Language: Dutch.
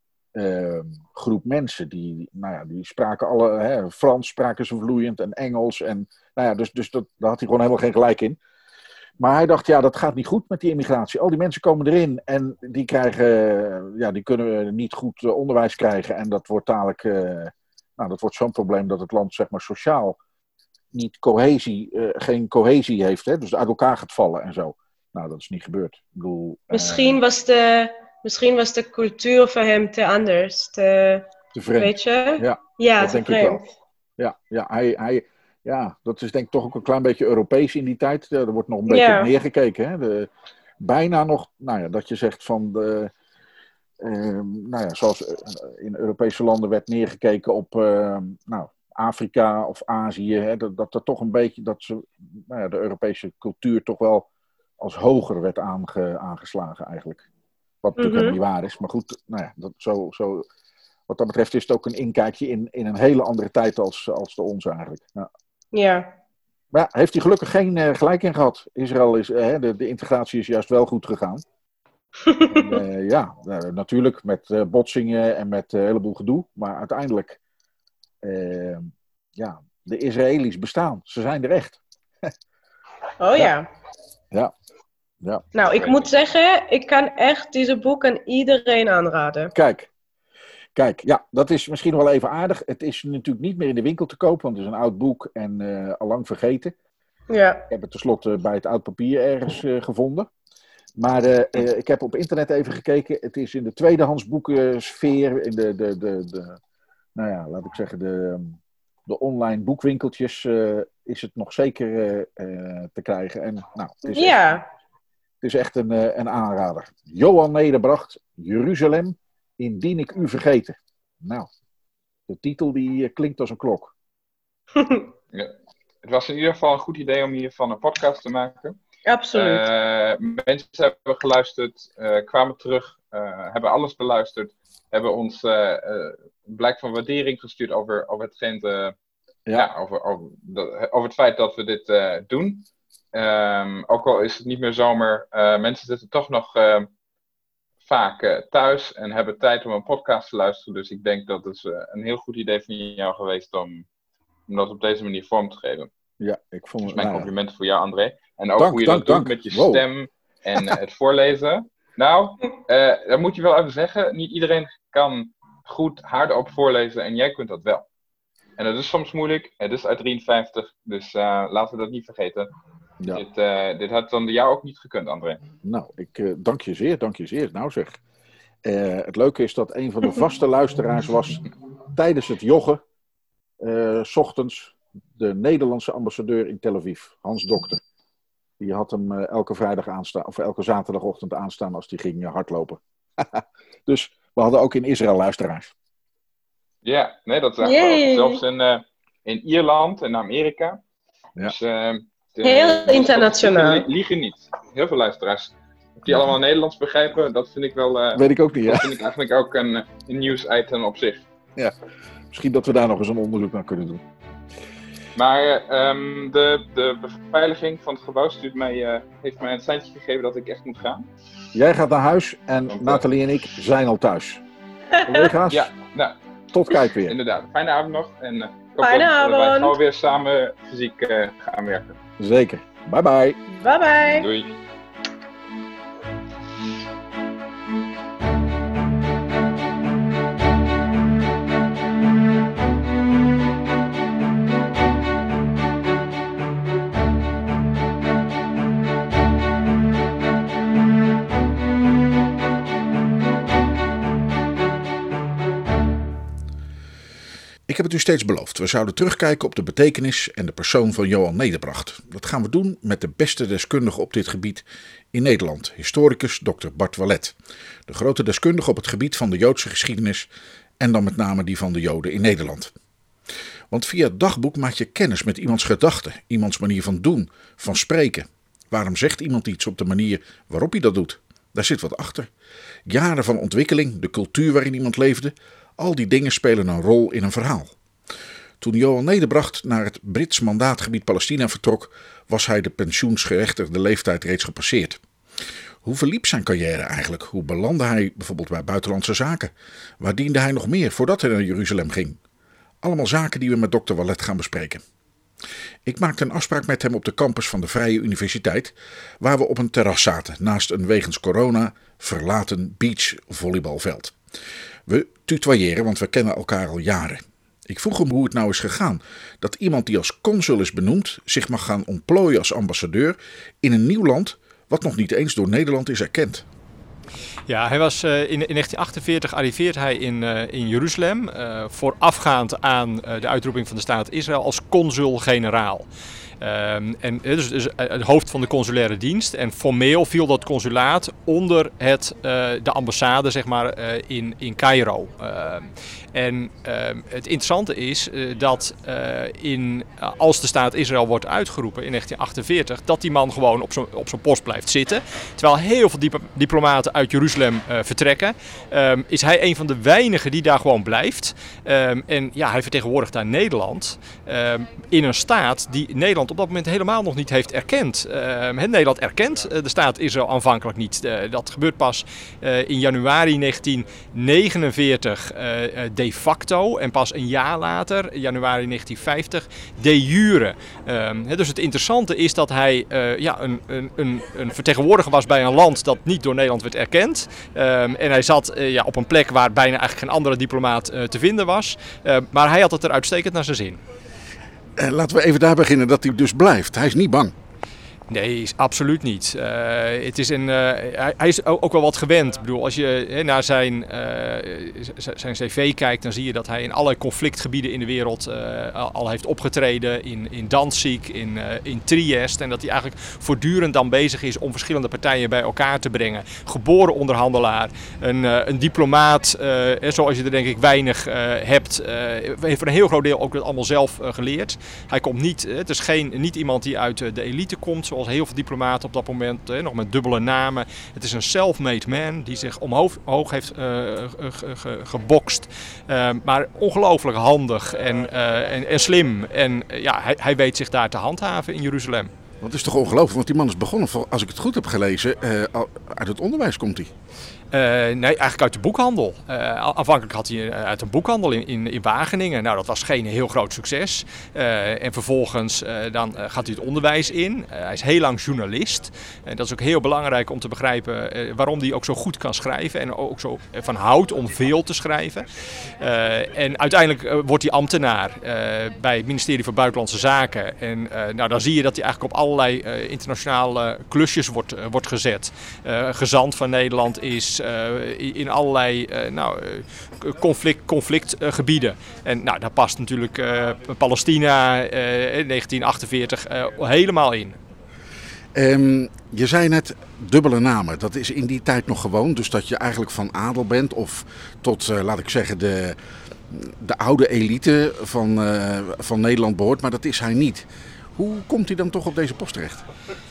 uh, groep mensen. Die, nou ja, die spraken alle. Hè, Frans spraken ze vloeiend en Engels. En, nou ja, dus dus dat, daar had hij gewoon helemaal geen gelijk in. Maar hij dacht, ja, dat gaat niet goed met die immigratie. Al die mensen komen erin en die, krijgen, ja, die kunnen niet goed eh, onderwijs krijgen. En dat wordt dadelijk, uh, nou, dat wordt zo'n probleem dat het land, zeg maar, sociaal niet cohesie, eh, geen cohesie heeft, hè? dus uit elkaar gaat vallen en zo. Nou, dat is niet gebeurd. Ik bedoel, eh, Misschien, was de, misschien was de cultuur voor hem te anders. Te, te vreemd. weet je? Ja, ja dat te denk ik wel. vreemd. Ja, ja, hij, hij, ja, dat is denk ik toch ook een klein beetje Europees in die tijd. Eh, Er wordt nog een beetje Ja. neergekeken. Hè? De, bijna nog, nou ja, dat je zegt van, de, ehm, nou ja, zoals eh, in Europese landen werd neergekeken op ehm, nou, Afrika of Azië. Hè? Dat, dat er toch een beetje, dat ze, nou ja, de Europese cultuur toch wel als hoger werd aange, aangeslagen eigenlijk. Wat natuurlijk Mhm. helemaal niet waar is. Maar goed, nou ja, dat, zo, zo, wat dat betreft is het ook een inkijkje in, in een hele andere tijd als, als de onze eigenlijk. Ja. Ja. Maar ja, heeft hij gelukkig geen eh, gelijk in gehad. Israël is, eh, de, de integratie is juist wel goed gegaan. En, eh, ja, natuurlijk met botsingen en met een heleboel gedoe. Maar uiteindelijk, ja, de Israëli's bestaan. Ze zijn er echt. Oh ja. Ja. Ja. Nou, ik moet zeggen, ik kan echt deze boek aan iedereen aanraden. Kijk. Kijk, ja, dat is misschien wel even aardig. Het is natuurlijk niet meer in de winkel te kopen, want het is een oud boek en eh al lang vergeten. Ja. Ik heb het tenslotte bij het oud papier ergens eh, gevonden. Maar eh, eh, ik heb op internet even gekeken. Het is in de tweedehands boekensfeer, in de, de, de, de, nou ja, laat ik zeggen, de, de online boekwinkeltjes, eh, is het nog zeker eh, eh, te krijgen. En nou, het is echt, Ja. Het is echt een, eh, een aanrader. Johan Nederbracht, Jeruzalem, indien ik u vergeten. Nou, de titel die eh, klinkt als een klok. Ja. Het was in ieder geval een goed idee om hiervan een podcast te maken. Absoluut. Eh, mensen hebben geluisterd, eh, kwamen terug, eh, hebben alles beluisterd, hebben ons eh, eh, blijk van waardering gestuurd over, over hetgeen Ja. ja. over, over, dat- over het feit dat we dit eh, doen. Ehm, ook al is het niet meer zomer, eh, mensen zitten toch nog eh, vaak eh, thuis en hebben tijd om een podcast te luisteren. Dus ik denk dat het eh, een heel goed idee van jou geweest om, om dat op deze manier vorm te geven. Ja, ik vond Dus het. mijn nou ja. complimenten voor jou, André. En ook Dank, hoe je dank, dat doet met je Wow. stem en het voorlezen. Nou, dat moet je wel even zeggen. Niet iedereen kan goed hardop voorlezen en jij kunt dat wel. En dat is soms moeilijk. Het is uit 53, dus laten we dat niet vergeten. Ja. Dit, eh, dit had dan jou ook niet gekund, André. Nou, ik eh, dank je zeer, dank je zeer. Nou zeg. Eh, het leuke is dat een van de vaste luisteraars was tijdens het joggen, eh, s ochtends, de Nederlandse ambassadeur in Tel Aviv, Hans Dokter. Die had hem eh, elke vrijdag aanstaan, of elke zaterdagochtend aanstaan als die ging hardlopen. dus we hadden ook in Israël luisteraars. Ja, nee, dat is wel. Zelfs in, eh, in Ierland en Amerika. Ja. Dus, eh, de- Heel internationaal. Liegen, liegen niet. Heel veel luisteraars. Of die allemaal Nederlands begrijpen, dat vind ik wel. eh, Weet ik ook niet, Dat ja. vind ik eigenlijk ook een, eh, een nieuwsitem op zich. Misschien dat we daar nog eens een onderzoek naar kunnen doen. Maar eh, ehm, de, de beveiliging van het gebouw stuurt mij, eh, heeft mij een seintje gegeven dat ik echt moet gaan. Jij gaat naar huis en Want, Nathalie en ik zijn al thuis. Collega's, Ja, nou, tot kijk weer. inderdaad. Fijne avond nog. En eh, ik hoop Fijne dat eh, wij avond. gauw weer samen fysiek eh, gaan werken. Zeker. Bye bye. Bye bye. Doei. Ik heb het u steeds beloofd. We zouden terugkijken op de betekenis en de persoon van Johan Nederbracht. Dat gaan we doen met de beste deskundige op dit gebied in Nederland, historicus Dr. Bart Wallet. De grote deskundige op het gebied van de Joodse geschiedenis en dan met name die van de Joden in Nederland. Want via het dagboek maak je kennis met iemands gedachten, iemands manier van doen, van spreken. Waarom zegt iemand iets op de manier waarop hij dat doet? Daar zit wat achter. Jaren van ontwikkeling, de cultuur waarin iemand leefde, al die dingen spelen een rol in een verhaal. Toen Johan Nederbracht naar het Brits mandaatgebied Palestina vertrok, was hij de pensioensgerechtigde leeftijd reeds gepasseerd. Hoe verliep zijn carrière eigenlijk? Hoe belandde hij bijvoorbeeld bij buitenlandse zaken? Waar diende hij nog meer voordat hij naar Jeruzalem ging? Allemaal zaken die we met dokter Wallet gaan bespreken. Ik maakte een afspraak met hem op de campus van de Vrije Universiteit, waar we op een terras zaten naast een wegens corona verlaten beachvolleybalveld. We tutoyeren, want we kennen elkaar al jaren. Ik vroeg hem hoe het nou is gegaan dat iemand die als consul is benoemd zich mag gaan ontplooien als ambassadeur in een nieuw land wat nog niet eens door Nederland is erkend. Ja, hij was, uh, in, in 1948 arriveert hij in, uh, in Jeruzalem, uh, voorafgaand aan de uitroeping van de staat Israël als consul-generaal. Um, en dus, dus het hoofd van de consulaire dienst. En formeel viel dat consulaat onder het, uh, de ambassade zeg maar, in, in Cairo. Uh, en uh, het interessante is uh, dat uh, in, als de staat Israël wordt uitgeroepen in 1948, dat die man gewoon op zijn post blijft zitten. Terwijl heel veel dip diplomaten uit Jeruzalem vertrekken, um, is hij een van de weinigen die daar gewoon blijft. Um, en ja, hij vertegenwoordigt daar Nederland in een staat die Nederland op dat moment helemaal nog niet heeft erkend. Nederland erkent de staat Israël aanvankelijk niet. dat gebeurt pas in januari 1949 de facto en pas een jaar later, januari 1950, de jure. Um, dus het interessante is dat hij uh, ja, een, een, een, vertegenwoordiger was bij een land dat niet door Nederland werd erkend. Um, en hij zat uh, ja, op een plek waar bijna eigenlijk geen andere diplomaat uh, te vinden was. maar hij had het er uitstekend naar zijn zin. laten we even daar beginnen dat hij dus blijft. Hij is niet bang. Nee, absoluut niet. Uh, het is een, uh, hij, is ook wel wat gewend. Ik bedoel, als je naar zijn, uh, zijn cv kijkt, dan zie je dat hij in allerlei conflictgebieden in de wereld al heeft opgetreden. In, in Danzig, in, in Trieste. En dat hij eigenlijk voortdurend dan bezig is om verschillende partijen bij elkaar te brengen. Geboren onderhandelaar, een, een diplomaat, zoals je er denk ik weinig hebt. heeft voor een heel groot deel ook dat allemaal zelf geleerd. Hij komt niet, het is geen, niet iemand die uit de elite komt zoals heel veel diplomaten op dat moment, nog met dubbele namen. Het is een self-made man die zich omhoog hoog heeft ge, gebokst. Uh, maar ongelooflijk handig en, uh, en, en, slim. En ja, hij, hij weet zich daar te handhaven in Jeruzalem. Het is toch ongelooflijk, want die man is begonnen, als ik het goed heb gelezen, uit het onderwijs komt hij. Uh, nee, eigenlijk uit de boekhandel. Uh, aanvankelijk had hij uh, uit een boekhandel in, in, in, Wageningen. Nou, dat was geen heel groot succes. en vervolgens dan gaat hij het onderwijs in. hij is heel lang journalist. En dat is ook heel belangrijk om te begrijpen waarom hij ook zo goed kan schrijven. En ook zo van houdt om veel te schrijven. en uiteindelijk wordt hij ambtenaar bij het ministerie van Buitenlandse Zaken. En nou, dan zie je dat hij eigenlijk op allerlei internationale klusjes wordt, wordt gezet. gezant van Nederland is uh, in allerlei uh, nou, conflict, conflictgebieden. en nou, daar past natuurlijk Palestina in 1948 helemaal in. Um, je zei net dubbele namen. Dat is in die tijd nog gewoon. Dus dat je eigenlijk van adel bent of tot, laat ik zeggen, de, de oude elite van, van Nederland behoort. Maar dat is hij niet. Hoe komt hij dan toch op deze post terecht?